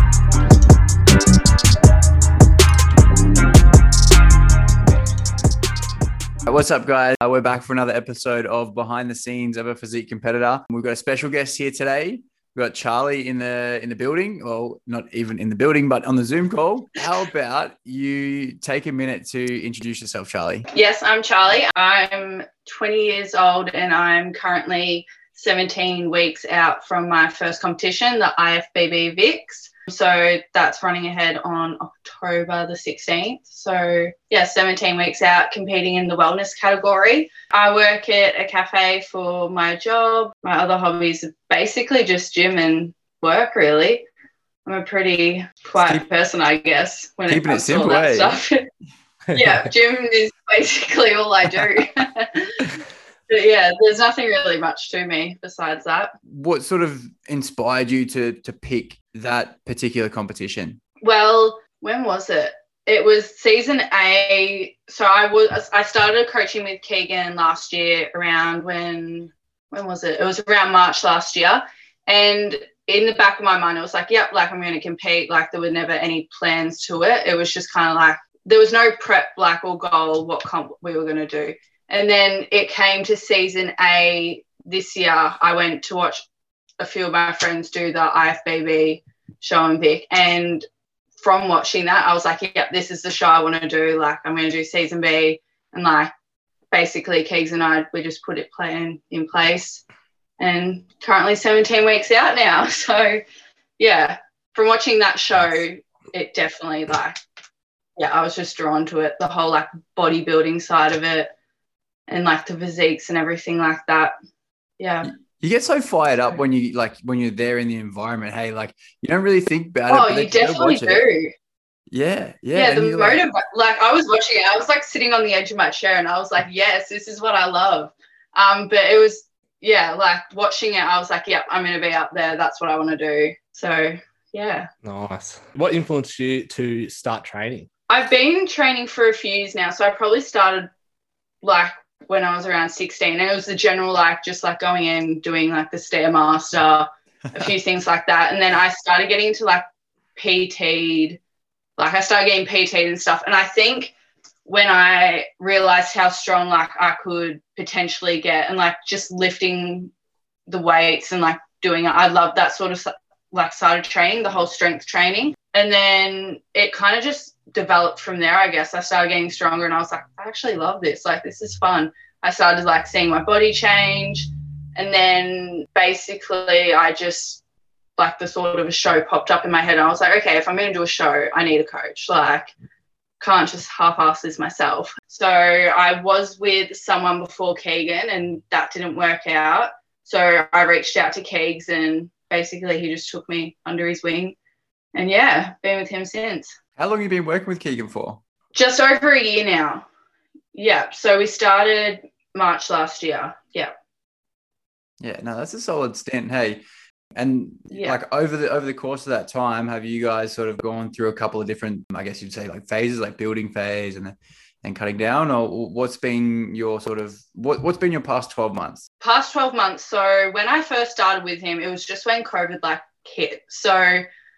What's up, guys? Uh, we're back for another episode of Behind the Scenes of a Physique Competitor. We've got a special guest here today. We've got Charlie in the in the building. Well, not even in the building, but on the Zoom call. How about you take a minute to introduce yourself, Charlie? Yes, I'm Charlie. I'm 20 years old and I'm currently 17 weeks out from my first competition, the IFBB VIX. So that's running ahead on October the 16th. So, yeah, 17 weeks out competing in the wellness category. I work at a cafe for my job. My other hobbies are basically just gym and work, really. I'm a pretty quiet Keep, person, I guess, when it comes it simple, to all that eh? stuff. yeah, gym is basically all I do. but yeah, there's nothing really much to me besides that. What sort of inspired you to to pick that particular competition? Well, when was it? It was season A. So I was I started coaching with Keegan last year around when when was it? It was around March last year. And in the back of my mind, it was like, yep, like I'm going to compete. Like there were never any plans to it. It was just kind of like there was no prep, like or goal, what comp we were going to do. And then it came to season A this year. I went to watch a few of my friends do the IFBB show and Vic. And from watching that, I was like, yep, this is the show I want to do. Like, I'm going to do season B. And like, basically, Keegs and I, we just put it plan in place. And currently 17 weeks out now. So, yeah, from watching that show, it definitely like, yeah, I was just drawn to it. The whole like bodybuilding side of it and like the physiques and everything like that. Yeah. You get so fired up when you like when you're there in the environment. Hey, like you don't really think about oh, it. Oh, you definitely do. It. Yeah, yeah. Yeah, the motive. Like, like, I was watching it, I was like sitting on the edge of my chair, and I was like, yes, this is what I love. Um, but it was yeah, like watching it, I was like, yep, I'm gonna be up there. That's what I want to do. So yeah. Nice. What influenced you to start training? I've been training for a few years now, so I probably started like when I was around 16. And it was the general, like, just like going in, doing like the Stairmaster, a few things like that. And then I started getting into like PT'd, like I started getting PT'd and stuff. And I think when I realized how strong like I could potentially get and like just lifting the weights and like doing it, I love that sort of like side of training, the whole strength training. And then it kind of just developed from there, I guess. I started getting stronger and I was like, I actually love this. Like, this is fun. I started like seeing my body change. And then basically, I just like the thought of a show popped up in my head. And I was like, okay, if I'm going to do a show, I need a coach. Like, can't just half ass this myself. So I was with someone before Keegan and that didn't work out. So I reached out to Keegs and basically he just took me under his wing. And yeah, been with him since. How long have you been working with Keegan for? Just over a year now. Yeah. So we started March last year. Yeah. Yeah, no, that's a solid stint. Hey, and yeah. like over the over the course of that time, have you guys sort of gone through a couple of different, I guess you'd say, like phases, like building phase and and cutting down, or what's been your sort of what what's been your past twelve months? Past twelve months. So when I first started with him, it was just when COVID like hit. So